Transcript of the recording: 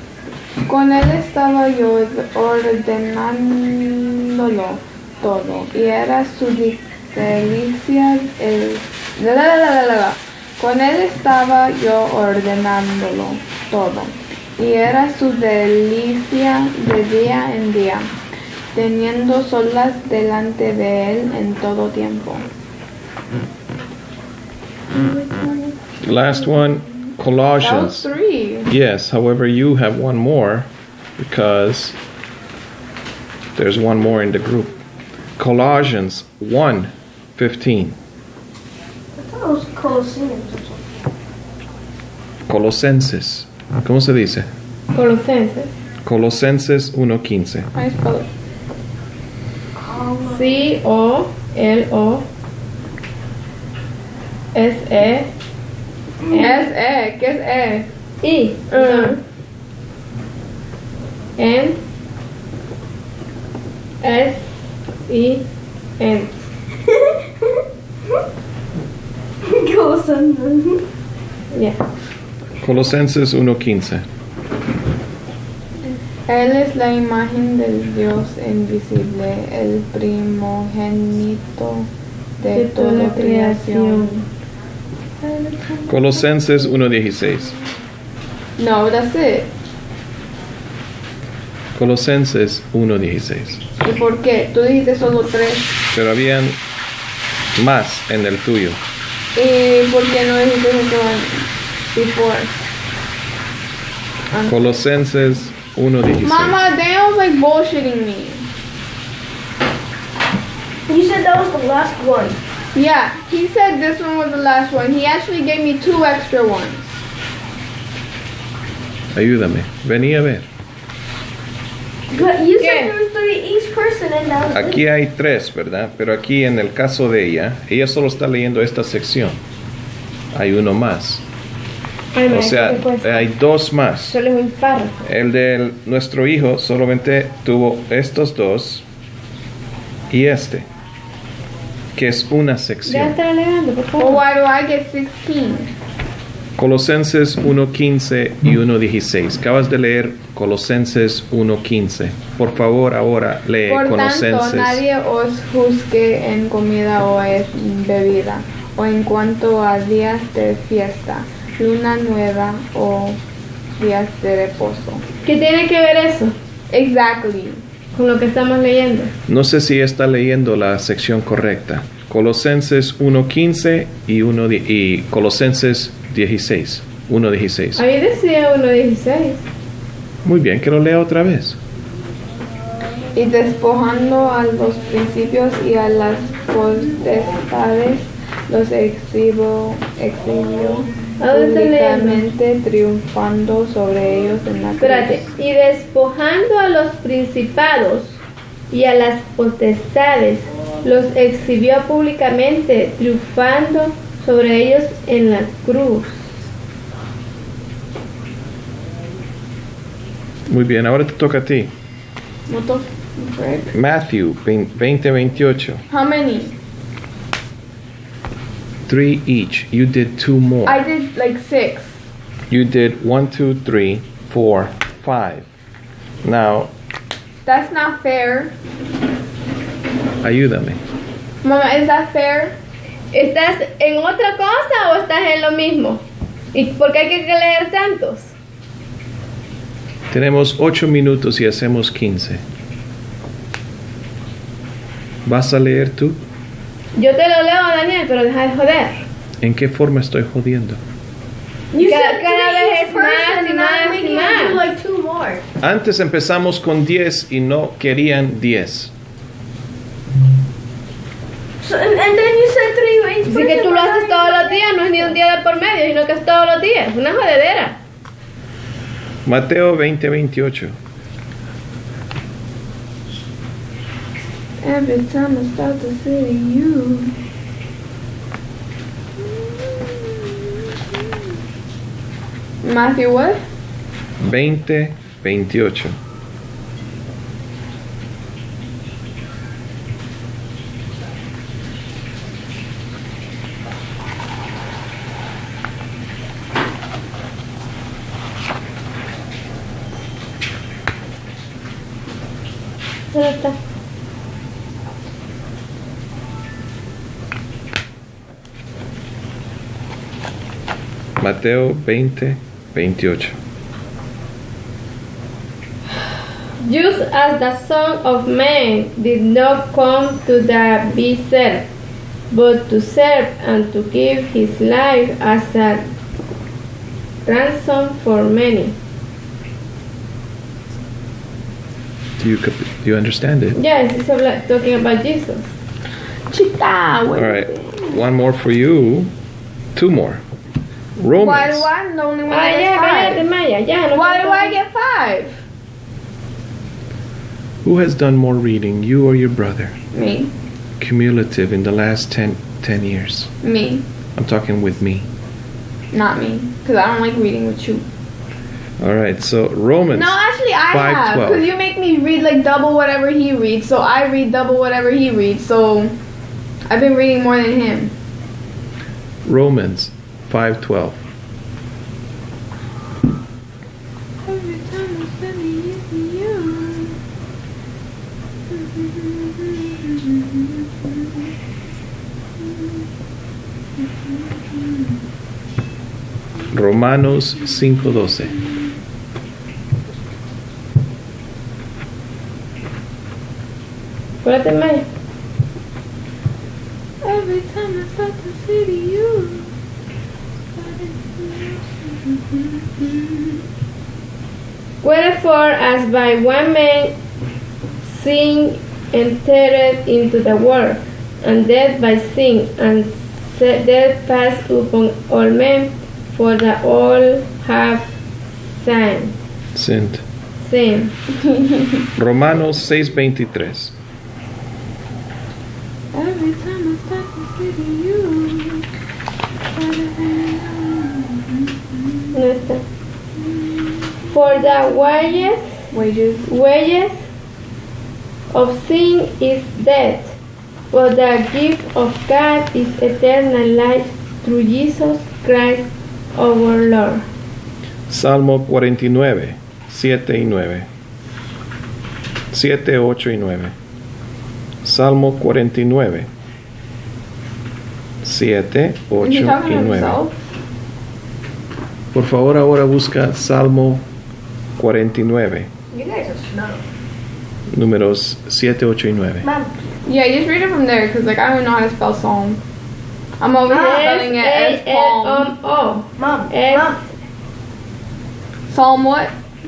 Con él estaba yo ordenándolo todo y era su delicia el... la, la, la, la. Con él estaba yo ordenándolo todo y era su delicia de día en día, teniendo solas delante de él en todo tiempo. Last one, That was Colossians. three. Yes, however, you have one more because there's one more in the group. Colossians 1 15. I thought it was Colosseums or something. Colosenses. ¿Cómo se dice? Colosenses. Colosenses 1 15. I it. C O L O S E Es mm. E. ¿Qué es E? Uh, I. N S I N. Colosseums. Ya. Colosenses 1 15. Él es la imagen del Dios invisible, el primogénito de, De toda la creación. Colosenses 1 16. No, that's it. Colosenses 1 16. ¿Y por qué? Tú dijiste solo tres. Pero habían más en el tuyo. ¿Y por qué no dijiste before? Ah. Colosenses 1 16. Mama, Daniel's like bullshitting me. You said that was the last one. Yeah, he said this one was the last one. He actually gave me two extra ones. Ayúdame. Vení a ver. But you said there was three each person and that was Aquí hay tres, ¿verdad? Pero aquí en el caso de ella, ella solo está leyendo esta sección. Hay uno más. Ay, O sea, hay dos más. Solo es un párrafo. El de nuestro hijo solamente tuvo estos dos y este, que es una Ya sección. está leyendo, por Well, favor. why do I get 16? Colosenses 1.15 y 1.16. Acabas de leer Colosenses 1.15. Por favor, ahora lee Por tanto, Colosenses. nadie os juzgue en comida o en bebida, o en cuanto a días de fiesta, luna nueva o días de reposo. ¿Qué tiene que ver eso Exactly. con lo que estamos leyendo? No sé si está leyendo la sección correcta. Colosenses 1.15 y, 1 di- y Colosenses 16. 1.16. Ahí decía 1.16. Muy bien, que lo lea otra vez. Y despojando a los principios y a las potestades, los exhibo, exhibió públicamente triunfando sobre ellos en la Espérate. cruz. Y despojando a los principados y a las potestades, los exhibió públicamente, triunfando sobre ellos en la cruz. Muy bien, ahora te toca a ti. What the frick? Matthew 20:28. How many? Three each. You did two more. I did like six. You did one, two, three, four, five. Now, That's not fair. ayúdame. Mama, is that fair? ¿Estás en otra cosa o estás en lo mismo? ¿Y por qué hay que leer tantos? Tenemos ocho minutos y hacemos 15. ¿Vas a leer tú? Yo te lo leo, Daniel, pero deja de joder. ¿En qué forma estoy jodiendo? Cada- cada vez es más y más y más. Antes empezamos con 10 y no querían 10. Three each Así person. que tú lo haces todos do los días, no es ni un día de por medio, sino que es todos los días. Una jodedera. Mateo 20, 28. Every time I start to say you. Matthew, what? 20, 28. Mateo 20, 28. Just as the Son of Man did not come to the be served, but to serve and to give his life as a ransom for many. Do you do you understand it? Yes, it's habla- talking about Jesus. Chita, All right. One more for you. Two more. Romans. Why do I the only one Ah, that ya, gets cállate, five? Maya, ya. No Why do. I get five? Who has done more reading, you or your brother? Me. Cumulative in the last 10, 10 years. Me. I'm talking with me. Not me. Because I don't like reading with you. All right. So Romans. No, actually, I Five, have. Because you make me read like double whatever he reads. So I read double whatever he reads. So I've been reading more than him. Romans 5:12. Every time I spend it. Romanos 5:12. Every time I start to see to you. Wherefore, as by one man sin entered into the world, and death by sin, and death passed upon all men, for that all have sinned. Sinned. Sin. Romanos 6:23. Every time I start to see to you. No está. For the wages, Wages. wages of sin is death, but the gift of God is eternal life through Jesus Christ our Lord. Salmo 49, 7 y 9. 7, 8 y 9. Salmo 49, 7, 8 Is he talking y to 9. Por favor, ahora busca Salmo 49, You guys are slow. números 7, 8 y 9. Mom, Yeah, just read it from there because like I don't know how to spell psalm. I'm over here spelling it as palm. S-A-L-M-O. mom, S mom. Psalm what?